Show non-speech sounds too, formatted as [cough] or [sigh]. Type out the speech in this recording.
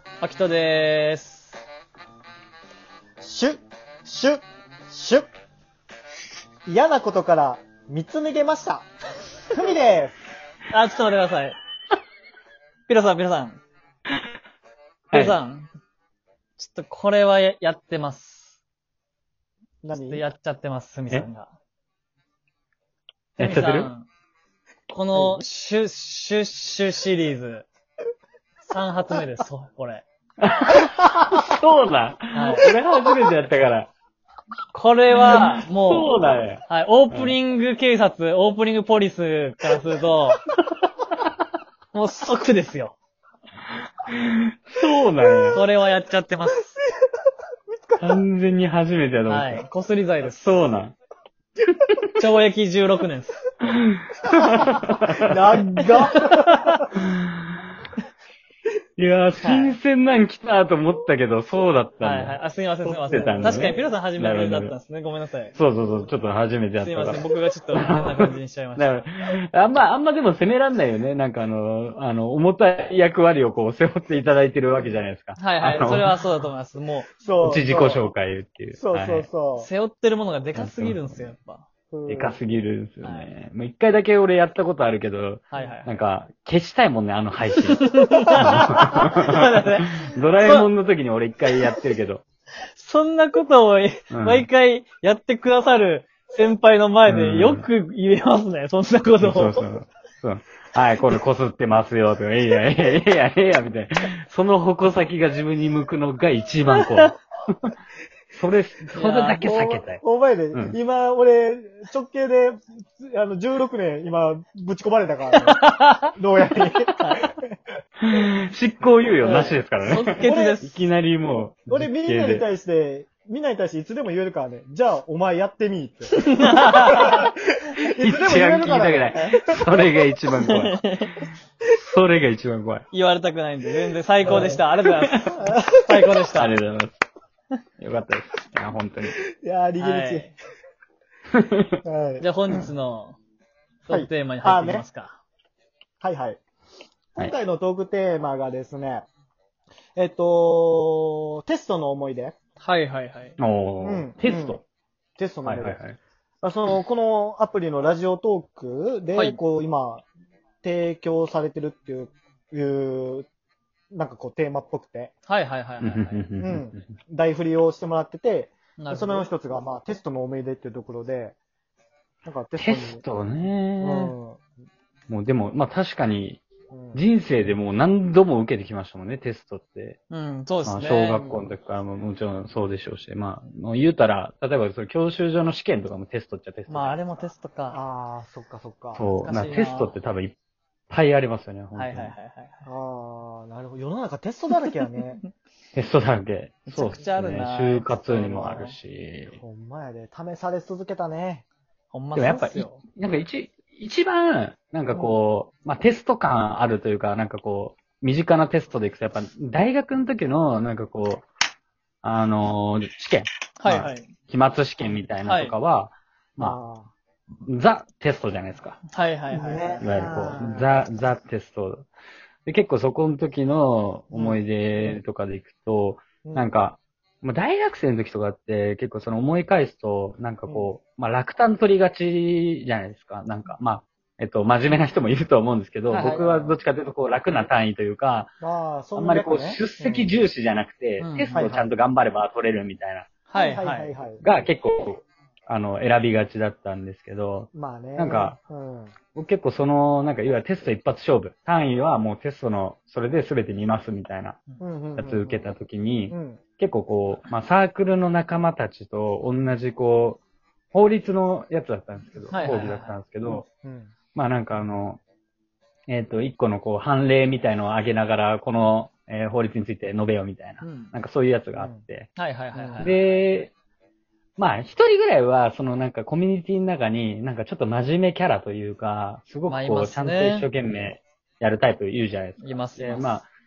アキトでーす。シュッ、シュッ、シュッ。嫌なことから見つめげました。ふみであ、ちょっと待っ [laughs] てください。ピロさん、ピロさん。ピロさん。ちょっとこれはややってます。す。ちょっと何やっちゃってます、ふみさんが。えやっちゃってるふみさんこの、シュ、シュ、シュシリーズ。3発 [laughs] 目です、そうこれ。そうだはい俺初めてやったから。これは、もう、そうだよ。はい、オープニング警察、オープニングポリスからする [laughs] と、もう即ですよ。そうだよ。これはやっちゃってます。完全に初めてやと思った。はい。こすり罪です。そうなん。懲役16年です。長っ。いやー、新鮮なん来たと思ったけど、そうだったんだ。はいはい。あ、すみません、すみませ撮ってたんん。だね確かに、ピロさん初めてだったんですね。ごめんなさい。そうそうそう、ちょっと初めてやっすたみかまら。せん。僕がちょっと、こんな感じにしちゃいました。だから、あんま、あんまでも責めらんないよね。なんかあの、あの、重たい役割をこう、背負っていただいてるわけじゃないですか。はいはあい。のそれ。はそうだと思います。もそう。一時故障介っていう。そうそうう、そ背負ってるものがでかすぎるんですよ、やっぱ。う。でかすぎるんですよはね。もう一回だけ俺やったことあるけど、はいはいなはい。んか、消したいもんね、あの配信。ドラえもんの時に俺一回やってるけど。そんなことを、毎回やってくださる先輩の前うんでよく言えますね。そんなこそうとを。そうそう。そうはい、これこすってますよ、とか、えいやいやいやいやいや、みたいな。その矛先が自分に向くのが一番こう。それ、それだけ避けたい。おお前でう、ん今、俺、直径で、あの、16年、今、ぶち込まれたから [laughs] ね。牢屋に。執行猶予なしですからね。即決でいす。きなりもう。俺、みんなにい。対して、みんなに対していつでも言えるからね。じゃあ、お前やって [laughs] みって。いつでも一番言え聞るいから、たくない。それが一番怖い。それが一番怖い。言われたくないんで、全然最高でした。ありがとうございます。最高でした。ありがとうございます。よかったです。いや、本当に。いやー、逃げ道。はいはいじゃあ本日のトはいークテーマに入っていきますか。はいははい。い今回のトークテーマがですね、えっと、テストの思い出。はいはいはい。おー、うんテスト、テストのは思いい出。はいはい。まあその、このアプリのラジオトークで、はいこう今、提供されてるっていう、いう、なんかこうテーマっぽくて、はいはいはいはういんはうい。んうんうん台振りをしてもらってて、なるほそのど。一つが、まあ、テストの思い出っていうところで、なんかテストテに。ストね、うもうでも、まあ確かに、ん。うん。人生でもう何度も受けてきましたもんね、テストって。うん、そうですまあ、ね。小学校の時からももちろんそうでしょうし、まあ、もう言うたら、例えばその教習所の試験とかもテストっちゃテスト。まああれもテストか。ああ、そっかそっか。そう。懐かなしいなテストって多分いっぱいありますよね、本当に。はいはいはいはい。ああ、なるほど。世の中テストだらけやね。テストだらけ。めちゃくちゃあるなそうですね就活にもあるし。ほんまやで、試され続けたね。ほんまでもやっそぱうっすよ。なんか一、一番、なんかこう、まあ、テスト感あるというか、なんかこう、身近なテストでいくと、やっぱ、大学の時の、なんかこう、あのー試験、はいはい。期末試験みたいなとかは、まあ、まザ・テストじゃないですか。はいはいはいはいねいわゆるこあう、ザ・ザ・テスト。で、結構そこの時の思い出とかでいくと、あ、なんか、まあ、大学生の時とかって結構その思い返すと、なんかこう、まあ落胆取りがちじゃないですか。なんか、まあ、えっと、真面目な人もいると思うんですけど、はいはい僕はどっちかというとこう楽な単位というか、ああ、あそんんまなりやつこうね出席重視じゃなくてう、んテストをちゃんと頑張れば取れるみたいな、はいはい。はい。が結構、あの、選びがちだったんですけど、まあね。なんか、うん。僕結構その、なんかいわゆるテスト一発勝負、単位はもうテストの、それで全て見ますみたいなうんうんうんやつ受けた。時にう、ん。結構こう、まあ、サークルの仲間たちと同じこう、法律のやつだったんですけど、講はいはいはい義だったんですけど、うん。まあなんかあの、えっ、と、一個のこう、判例みたいのを上げながら、この、えー法律について述べようみたいな、うんなんかそういうやつがあって、はいはいはいはい。で、まあ一人ぐらいは、そのなんかコミュニティの中に、なんかちょっと真面目キャラというか、すごくまあいこう、ますちゃんとね一生懸命やるタイプいるじゃないですか。いますで、よ。まあ、